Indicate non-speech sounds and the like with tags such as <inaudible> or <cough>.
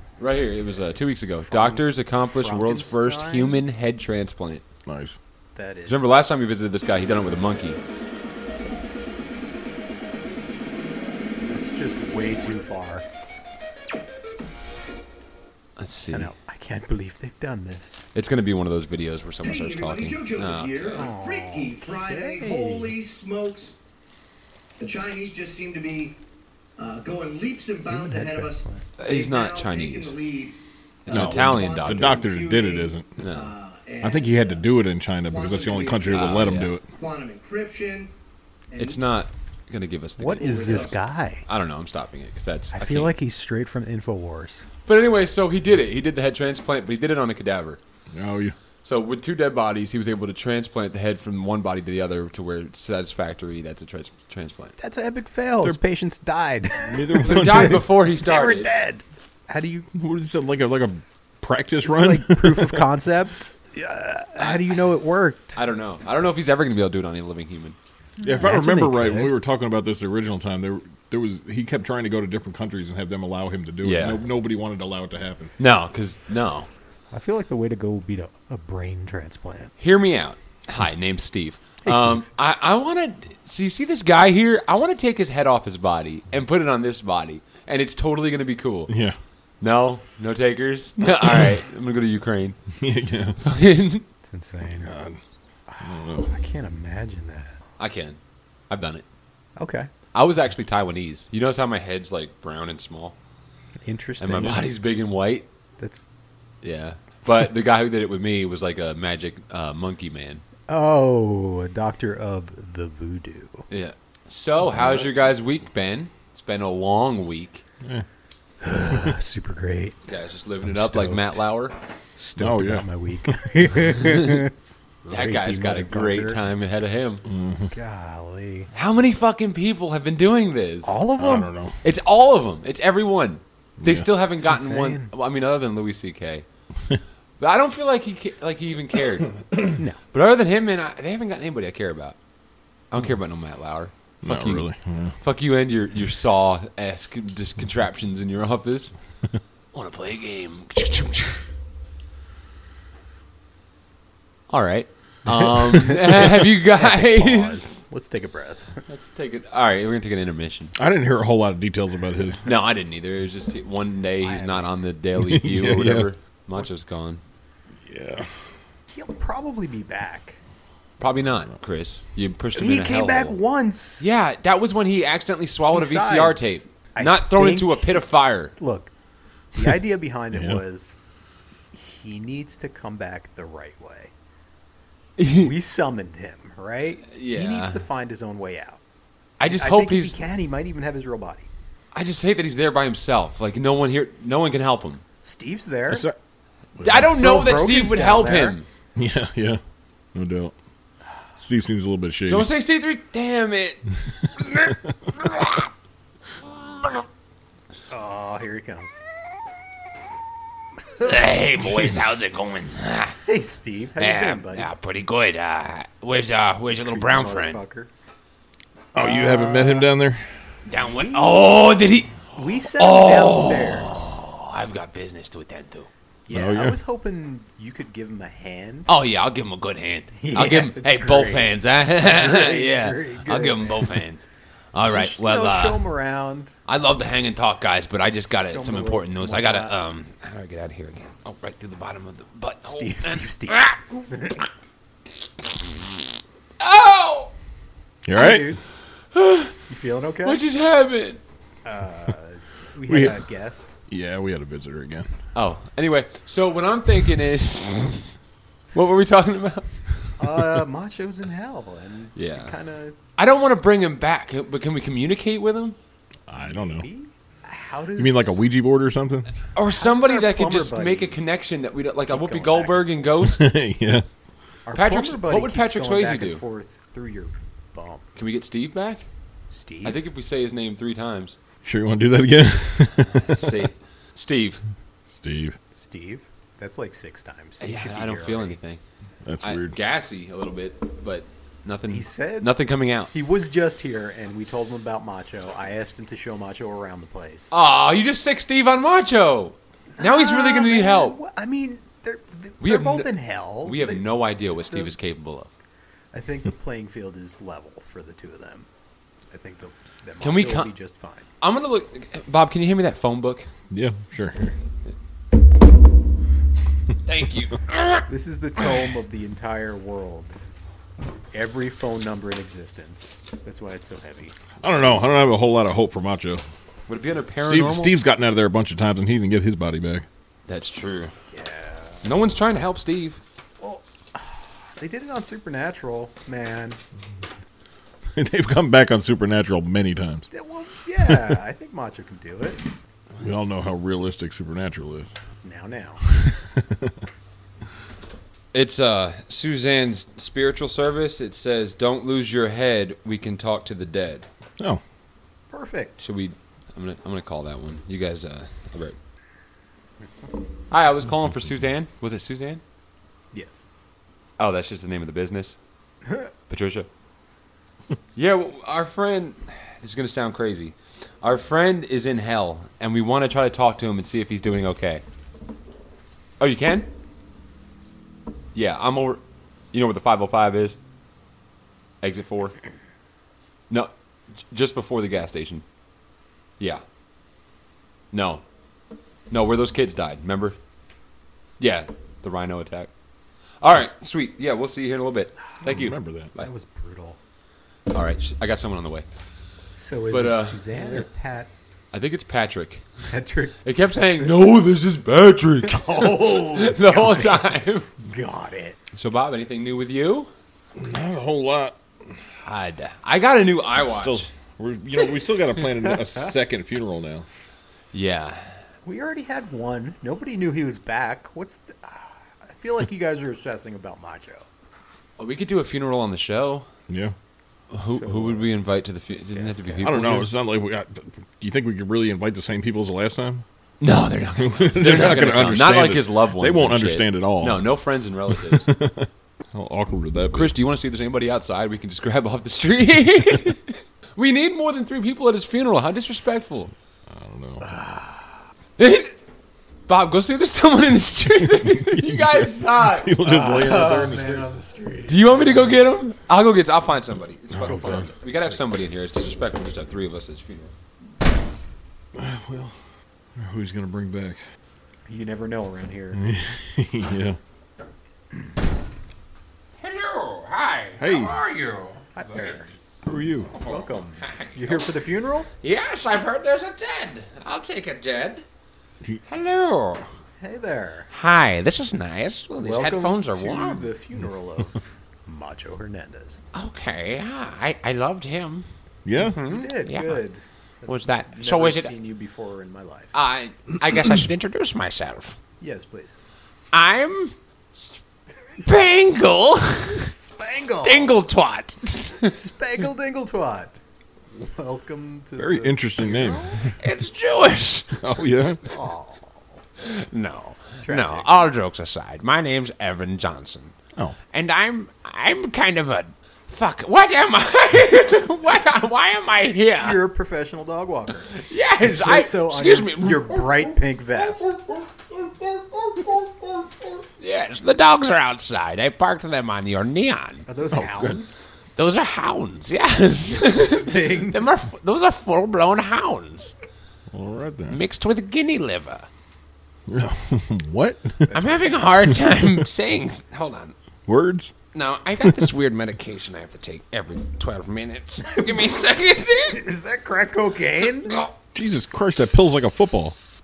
Right here, it was uh, two weeks ago. Doctors accomplished world's first Frankenstein? human head transplant. Nice. That is. Remember last time we visited this guy, he done it with a monkey. It's just way too far. Let's see. I know. I can't believe they've done this. It's gonna be one of those videos where someone Hey starts everybody, talking. JoJo Oh, here God. on Freaky Friday. okay. Holy smokes. The Chinese just seem to be uh, going leaps and bounds ahead of us. Uh, He's They've not now taken Chinese. the lead, It's an uh, Italian with doctor. The Guantanamo doctor that did it Q-E, isn't. No. uh, and I think he had to do it in China because that's the only country that would let him do it. Quantum encryption. and- It's not gonna give us the. What good- is this guy? I don't know. I'm stopping it because that's. I feel can't- like he's straight from Infowars. But anyway, so he did it. He did the head transplant, but he did it on a cadaver. Oh, you. So with two dead bodies, he was able to transplant the head from one body to the other to where it's satisfactory. That's a trans- <laughs> transplant. That's an epic fail. His patients died. <laughs> Neither <laughs> He one. died before he they were started. dead. How do <laughs> you What is it like a like a practice It's run? like proof of concept. Uh, how do you know it worked? I don't know. I don't know if he's ever gonna be able to do it on a living human. Yeah, if I Imagine remember they right, when could. we were talking about this the original time, there there was he kept trying to go to different countries and have them allow him to do Yeah. it. No, nobody wanted to allow it to happen. No, because no. I feel like the way to go would be to a brain transplant. Hear me out. Hi, name's Steve. Hey, um, Steve. I, I want to. So you see this guy here? I want to take his head off his body and put it on this body, and it's totally gonna be cool. Yeah, No, no takers. All right, I'm gonna go to Ukraine. yeah. <laughs> I It's insane. God. <sighs> I can't imagine that. can. I've done it. Okay. I was actually Taiwanese. You notice how my head's like brown and small, Interesting. and my body's big and white. That's Yeah. But the guy who did it with me was like a magic uh, monkey man. oh, a doctor of the voodoo. Yeah. So, how's your guys' week been? It's been a long week. Ah, super great. You guys just living it I'm up like stoked. Matt Lauer. Stoked Oh, yeah. about my week. <laughs> That Rapey guy's got a great motherfucker. time ahead of him. Golly. How many fucking people have been doing this? All of I them? don't know. It's all of them. It's everyone. They Yeah. still haven't It's gotten one. insane. Well, I mean, other than <laughs> Louis C.K. but I don't feel like he ca- like he even cared. <laughs> No. But other than him, man, I, they haven't got anybody I care about. I don't care Mm. about no Matt Lauer. Fuck Not you. really. Yeah. Fuck you and your your saw esque contraptions in your office. <laughs> Want to play a game? <laughs> All right. Um, <laughs> have you guys? Pause. Let's take a breath. Let's take it. All right, we're gonna take an intermission. I didn't hear a whole lot of details about his. No, I didn't either. It was just one day he's not on <laughs> the Daily View Yeah, or yeah. whatever. Macho's gone. Yeah, He'll probably be back. Probably not, Chris. You pushed him He in a came back hellhole. once. Yeah, that was when he accidentally swallowed Besides, a VCR tape, I not thrown into a think- pit of fire. Look, <laughs> the idea behind it Yeah. was he needs to come back the right <laughs> way. we summoned him, right? He Yeah. needs to find his own way out. I just I hope think if he's. he can, he might even have his real body. I just hate that he's there by himself. Like no one here, no one can help him. Steve's there. I saw- I don't know Bro, that Brogan's Steve would down help there. him. <laughs> yeah, yeah, no doubt. Steve seems a little bit shady. Don't say Steve three. Damn it! Oh, here he comes. <laughs> hey boys, how's it going? Ah, Hey, Steve. How you doing, buddy? pretty good. Uh, where's uh, where's your little Creepy motherfucker. oh, you haven't met him down there? Down what? Oh, did he? We sent him Oh. downstairs. Oh, I've got business to attend to. Yeah, Oh, I yeah. was hoping you could give him a hand. Oh yeah, I'll give him a good hand. <laughs> Yeah, I'll give him that's hey both great. hands. Huh? <laughs> yeah, very I'll good. give him both hands. All right. Just, you well, know, uh, show him around. I love to hang and talk, guys, but I just got Show 'em to some the important ropes news. and I got to whatnot. um. How do I get out of here again? Oh, right through the bottom of the butt. hole. Steve, Steve, Steve. Oh, You all right? Dude. <sighs> You feeling okay? what just happened? we we- had a guest. Yeah, we had a visitor again. Oh, anyway, so what I'm thinking is, what were we talking about? Uh, Macho's in hell, and Yeah. kind of. I don't want to bring him back, uh, but can we communicate with him I don't know. How does You mean like a Ouija board or something? <laughs> or somebody our that could plumber just buddy make a connection that we don't like a keep Whoopi going back Goldberg and <laughs> Ghost? yeah. Our Patrick- plumber buddy what would keeps Patrick going Swayze back do? And forth through your thumb, Can we get Steve back? Steve. I think if we say his name three times, Sure, you want to do that again? <laughs> let's see, Steve. Steve, Steve. That's like six times. He Yeah, should be I don't here feel already. anything. that's I, weird. gassy a little bit, but nothing. He said- nothing coming out. He was just here, and we told him about Macho. I asked him to show Macho around the place. Oh, you just sick Steve on Macho. Now he's really Ah, going to need man, help. wha- I mean, they're they're, We they're have both no- in hell. We have They- no idea what Steve the- is capable of. I think the playing field is level for the two of them. I think the that Macho Can we will con- be just fine. I'm going to look. Bob, can you hand me that phone book? Yeah, sure. Thank you. This is the tome of the entire world. Every phone number in existence. That's why it's so heavy. I don't know. I don't have a whole lot of hope for Macho. <laughs> Would it be under paranormal? Steve, Steve's gotten out of there a bunch of times, and he didn't get his body back. <laughs> That's true. Yeah. No one's trying to help Steve. Well, <sighs> they did it on Supernatural, man. They've come back on Supernatural many times. Yeah, Well, yeah, I think Macho can do it. We all know how realistic Supernatural is. Now, now. It's uh Suzanne's spiritual service. It says, "Don't lose your head. We can talk to the dead." Oh, Perfect. Should we? I'm gonna I'm gonna call that one. You guys, uh, all right. Hi, I was calling for Suzanne. Was it Suzanne? Yes. Oh, that's just the name of the business. Patricia. <laughs> yeah, well, our friend. This is gonna sound crazy. Our friend is in hell, and we want to try to talk to him and see if he's doing okay. Oh, you can? Yeah, I'm over. You know where the 505 is? Exit four. No, j- just before the gas station. Yeah. No. No, where those kids died. Remember? Yeah, the rhino attack. All right, sweet. Yeah, we'll see you here in a little bit. Thank you. remember that. Bye. That was brutal. All right, sh- I got someone on the way. So is But, it uh, Suzanne or Pat? I think it's Patrick. Patrick? It kept saying, <laughs> "No, this is Patrick," Oh, the whole time. got it. <laughs> So, Bob, anything new with you? <laughs> not a whole lot. God, I got a new iWatch. Still, we're you know we still got to plan a second funeral now. Yeah, We already had one. Nobody knew he was back. What's. The, ah, I feel like you guys are obsessing about <laughs> Macho. Oh, we could do a funeral on the show. Yeah, Who who would we invite to the funeral? Didn't have to be I people. don't know. here. It's not like we got. Do you think we could really invite the same people as the last time? No, they're not. They're, <laughs> not not gonna going to understand. understand Not like it. his loved ones. They won't and shit. understand at all. No, no friends and <laughs> relatives. How awkward would that be? Chris, do you want to see if there's anybody outside we can just grab off the street? <laughs> we need more than three people at his funeral. How disrespectful. <laughs> I don't know. <laughs> Bob, go see if there's someone in the street. <laughs> you guys suck. People just lay out there Oh, in Oh, the man street. on the street. Do you want me to go get him? I'll go get. I'll find somebody. It's fucking fun. We gotta have somebody in here. It's disrespectful just to have three of us at his funeral. Who's gonna bring <laughs> back? You never know Mm-hmm. around here. yeah. Hello, hi. Hey. how are you? Hi there. Who are you? Welcome. You here for the funeral? Yes, I've heard there's a dead. I'll take a dead. Hello. Hey there. Hi, this is nice. Well, these Welcome headphones are to warm. the funeral of <laughs> Macho Hernandez. Okay, yeah, I, I loved him. Yeah. Mm-hmm. You did Mm, yeah. good. Was that- Never so is it- Ah. Seen you before in my life? I I guess I should introduce myself. yes, please. I'm <laughs> Spangle Spangle. Dingle Twat. Spangle Dingle Twat. Welcome to Very the... interesting name. <laughs> it's Jewish. <laughs> Oh yeah. Oh, No, no. Tragic. All jokes aside, my name's Evan Johnson, Oh. and I'm I'm kind of a fuck. What am I? <laughs> what? Why am I here? you're a professional dog <laughs> walker. yes, Says I. so on excuse your- me. Your bright pink vest. <laughs> Yes, the dogs are outside. I parked them on your neon. Are those hounds? Those are hounds. <laughs> Yes. <laughs> Sting. <laughs> Them are, those are full blown hounds All right then. mixed with guinea liver. <laughs> what? I'm having a <laughs> hard time saying. Hold on. Words? No, I got this weird medication I have to take every 12 minutes. <laughs> Give me a second. Is that crack <laughs> cocaine? All Jesus Christ! That pill's like a football.